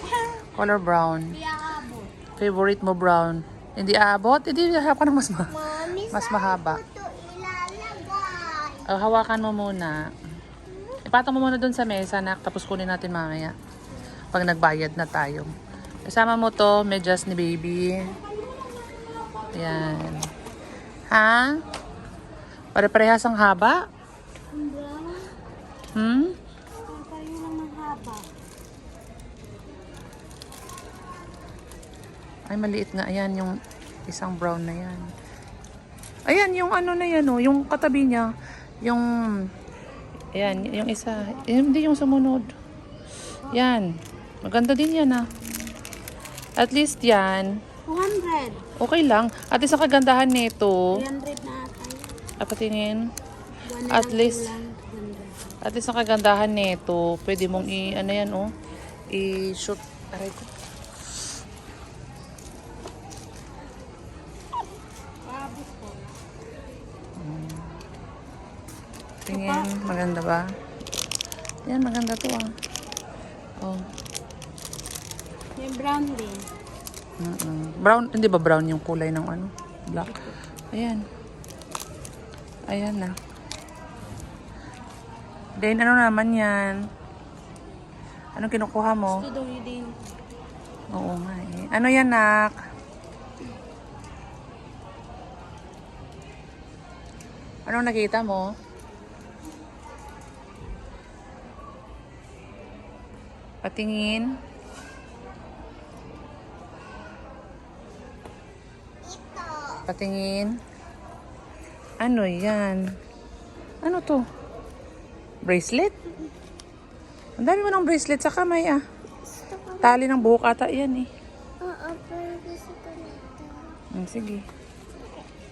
Color brown. Favorite mo brown. Hindi aabot? Hindi, harap ka ng mas, ma Mami, mas mahaba. Oh, hawakan mo muna. Ipatong mo muna dun sa mesa, nak. Tapos kunin natin mamaya. Pag nagbayad na tayo. Kasama mo to, medyas ni baby. Ayan. Ha? Pare-parehas ang haba? Hmm? Ay, maliit nga. Ayan, yung isang brown na yan. Ayan, yung ano na yan, oh. Yung katabi niya. Yung... Ayan, yung isa. Eh, hindi yung sumunod. Yan. Maganda din yan, ah. At least yan. 200. Okay lang. At least ang kagandahan nito. 300 na ata. Apatingin. At least, kulang, 200. at least ang kagandahan nito, pwede mong i, ano yan, oh. I-shoot. Aray ko. Tingin, maganda ba? Yan, maganda to ah. Oh. May brown din. mm Brown, hindi ba brown yung kulay ng ano? Black. Ayan. Ayan na. Then, ano naman yan? Anong kinukuha mo? Gusto daw yun din. Oo nga eh. Ano yan, nak? Anong nakita mo? Patingin. Patingin. Ano yan? Ano to? Bracelet? Ang dami mo ng bracelet sa kamay ah. Tali ng buhok ata yan eh. Oo, pero gusto ko na ito. Mm, sige.